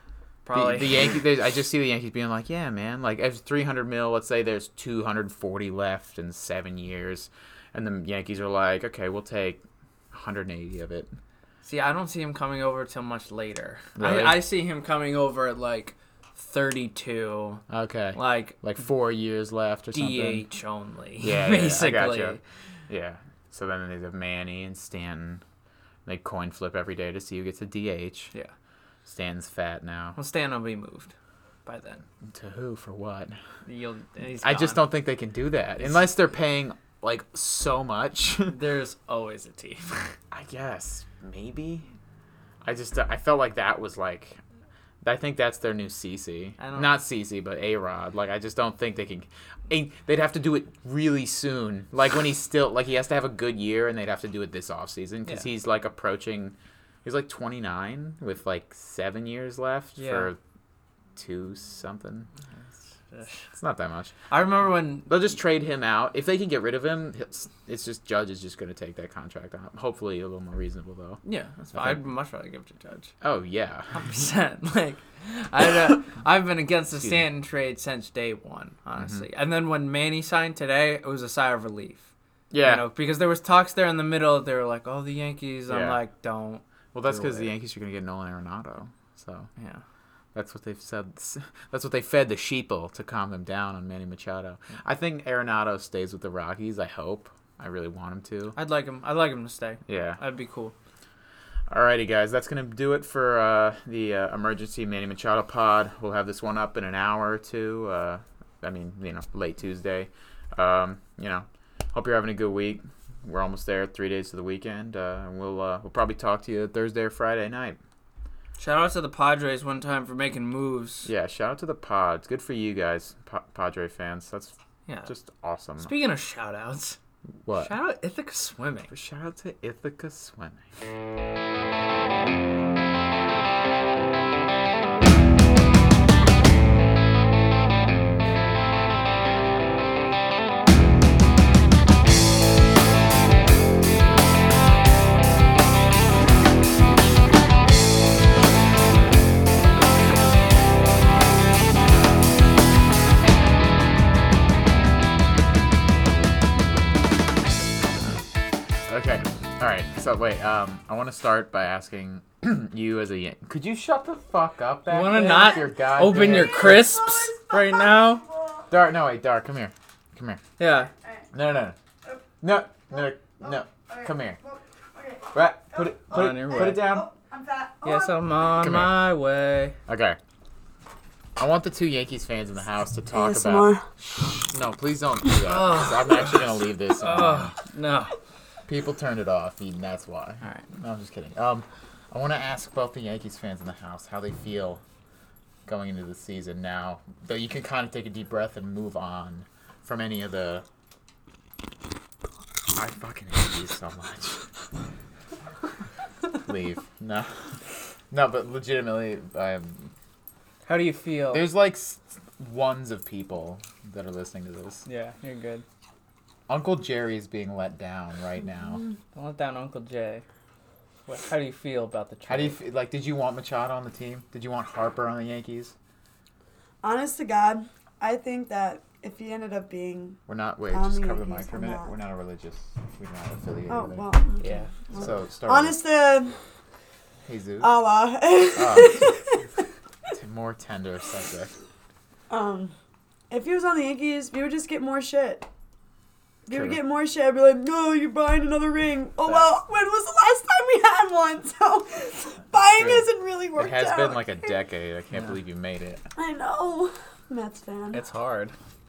Probably. The, the Yankees. they- I just see the Yankees being like, yeah, man. Like, if 300 mil, let's say there's 240 left in seven years, and the Yankees are like, okay, we'll take 180 of it. See, I don't see him coming over till much later. Really? I, I see him coming over at like 32, Okay. like like four years left or something. DH only, Yeah, basically. Yeah, I gotcha. yeah. So then they have Manny and Stanton. They coin flip every day to see who gets a DH. Yeah. Stanton's fat now. Well, Stan will be moved by then. To who for what? You'll, he's I just gone. don't think they can do that unless they're paying like so much. There's always a team. I guess maybe. I just uh, I felt like that was like I think that's their new CC. I don't- Not CC, but A Rod. Like I just don't think they can. and They'd have to do it really soon. Like when he's still like he has to have a good year, and they'd have to do it this off season because Yeah. he's like approaching. He's like 29 with like seven years left Yeah. for two something. It's not that much. I remember when They'll just trade him out if they can get rid of him. It's, it's just Judge is just going to take that contract on. Hopefully a little more reasonable though. yeah, that's fine. Okay. I'd much rather give it to Judge. Oh yeah. percent. Like, I uh, I've been against the Excuse Mm-hmm. Stanton trade since day one, honestly. And then when Manny signed today, it was a sigh of relief. Yeah. you know, because there was talks there in the middle. They were like, "Oh, the Yankees." I'm Yeah. like, "Don't." Well, that's Do because it. the Yankees are going to get Nolan Arenado. So Yeah, that's what they've said. That's what they fed the sheeple to calm them down on Manny Machado. I think Arenado stays with the Rockies. I hope. I really want him to. I'd like him. I'd like him to stay. Yeah. That'd be cool. Alrighty, guys. That's going to do it for uh, the uh, emergency Manny Machado pod. We'll have this one up in an hour or two. Uh, I mean, you know, late Tuesday. Um, you know, hope you're having a good week. We're almost there. Three days to the weekend. Uh, and we'll uh, we'll probably talk to you Thursday or Friday night. Shout out to the Padres one time for making moves. Yeah, shout out to the pods. Good for you guys, pa- Padre fans. That's Yeah. just awesome. Speaking of shout outs, what? shout out Ithaca Swimming. Shout out to Ithaca Swimming. Okay. All right. So wait. Um, I want to start by asking you as a Yan- could you shut the fuck up? You Back want there to not with goddamn- open your crisps right now? Dar? No wait, Dar. Come here. Come here. Yeah. No no no no no. no. Come here. Okay. Right. Put it. Put On it. your Put way. it down. Oh, I'm fat. Oh, Yes, I'm I'm on Come here. my way. Okay. I want the two Yankees fans in the house to talk about. No, please don't do that. 'cause I'm actually gonna leave this. on. Oh no. People turned it off, and that's why. All right. No, I'm just kidding. Um, I want to ask both the Yankees fans in the house how they feel going into the season now. Though you can kind of take a deep breath and move on from any of the. I fucking hate you so much. Leave. No. No, but legitimately, um, How do you feel? there's like s- ones of people that are listening to this. Yeah, you're good. Uncle Jerry is being let down right now. Don't let down Uncle Jay. What, how do you feel about the trade? How do you f- like? Did you want Machado on the team? Did you want Harper on the Yankees? Honest to God, I think that if he ended up being. We're not. Wait, Um, just yeah, cover the he's mic for a on minute. that. We're not a religious. We're not affiliated. Oh, with well. anything. okay. Yeah. So start. Honest Oh. to with Jesus. Allah. T- more tender subject. um, if he was on the Yankees, we would just get more shit. We would True. get more shit. I'd be like, no, you're buying another ring. Oh, well, when was the last time we had one? So buying True. hasn't really worked It has out. been like a decade. I can't believe you made it. I know. Mets fan. It's hard.